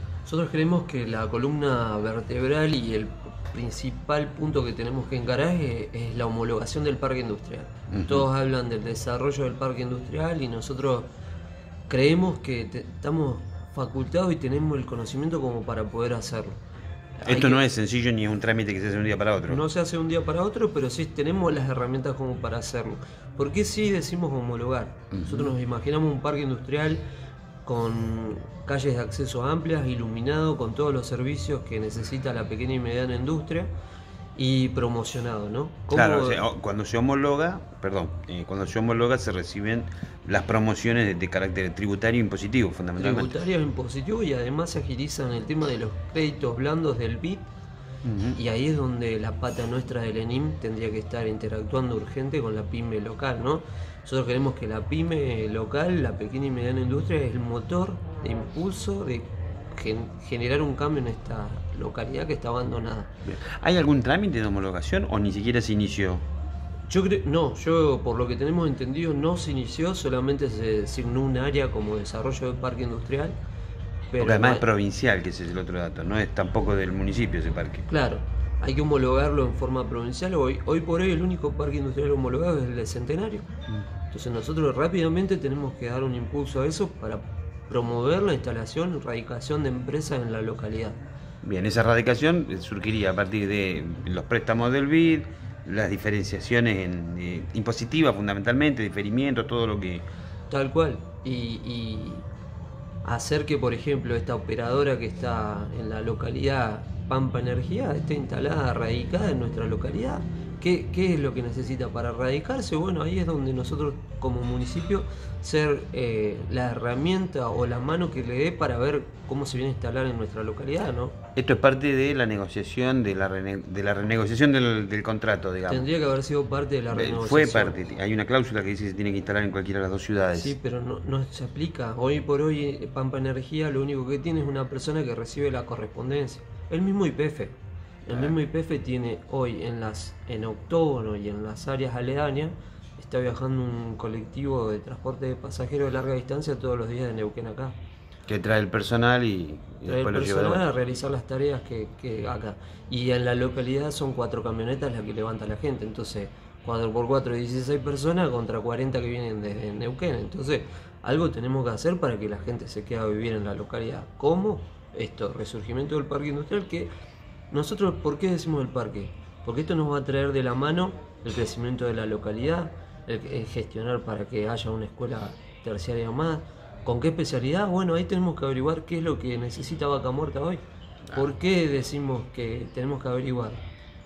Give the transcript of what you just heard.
Nosotros creemos que la columna vertebral y el principal punto que tenemos que encarar es, la homologación del parque industrial. Todos hablan del desarrollo del parque industrial y nosotros creemos que estamos facultados y tenemos el conocimiento como para poder hacerlo. Esto no es sencillo ni es un trámite que se hace de un día para otro. No se hace de un día para otro, pero sí tenemos las herramientas como para hacerlo. ¿Por qué sí decimos homologar? Nosotros nos imaginamos un parque industrial con calles de acceso amplias, iluminado, con todos los servicios que necesita la pequeña y mediana industria y promocionado, ¿no? Claro, cuando se homologa, perdón, eh, cuando se homologa se reciben las promociones de, carácter tributario e impositivo, fundamentalmente. Tributario e impositivo y además se agilizan el tema de los créditos blandos del Y ahí es donde la pata nuestra del ENIM tendría que estar interactuando urgente con la pyme local, ¿no? Nosotros queremos que la pyme local, la pequeña y mediana industria, es el motor de impulso de generar un cambio en esta localidad que está abandonada. ¿Hay algún trámite de homologación o ni siquiera se inició? Yo creo, no, yo por lo que tenemos entendido no se inició, solamente se designó un área como desarrollo del parque industrial. Pero Porque además es provincial, que ese es el otro dato, no es tampoco del municipio ese parque. Claro, hay que homologarlo en forma provincial. Hoy, hoy por hoy el único parque industrial homologado es el de Centenario. Mm. Entonces nosotros rápidamente tenemos que dar un impulso a eso para promover la instalación radicación de empresas en la localidad. Bien, esa radicación surgiría a partir de los préstamos del BID, las diferenciaciones en, eh, impositivas fundamentalmente, diferimiento, todo lo que... Tal cual. Y, hacer que, por ejemplo, esta operadora que está en la localidad Pampa Energía esté instalada, radicada en nuestra localidad ¿Qué, es lo que necesita para erradicarse? Bueno, ahí es donde nosotros como municipio ser eh, la herramienta o la mano que le dé para ver cómo se viene a instalar en nuestra localidad, ¿no? Esto es parte de la negociación, de la, de la renegociación del, contrato, digamos. Tendría que haber sido parte de la renegociación. Fue parte, hay una cláusula que dice que se tiene que instalar en cualquiera de las dos ciudades. Sí, pero no, no se aplica. Hoy por hoy Pampa Energía lo único que tiene es una persona que recibe la correspondencia. El mismo IPF. El mismo IPF tiene hoy en las en Octógono y en las áreas aledañas está viajando un colectivo de transporte de pasajeros de larga distancia todos los días de Neuquén acá. Que trae el personal y, trae el personal a realizar las tareas que, que, acá. Y en la localidad son cuatro camionetas las que levanta la gente. Entonces, 4 por 4 16 personas contra 40 que vienen desde Neuquén. Entonces, algo tenemos que hacer para que la gente se quede a vivir en la localidad. ¿Cómo? Esto, resurgimiento del parque industrial que nosotros, ¿por qué decimos el parque? Porque esto nos va a traer de la mano el crecimiento de la localidad, el, gestionar para que haya una escuela terciaria más. ¿Con qué especialidad? Bueno, ahí tenemos que averiguar qué es lo que necesita Vaca Muerta hoy. ¿Por qué decimos que tenemos que averiguar?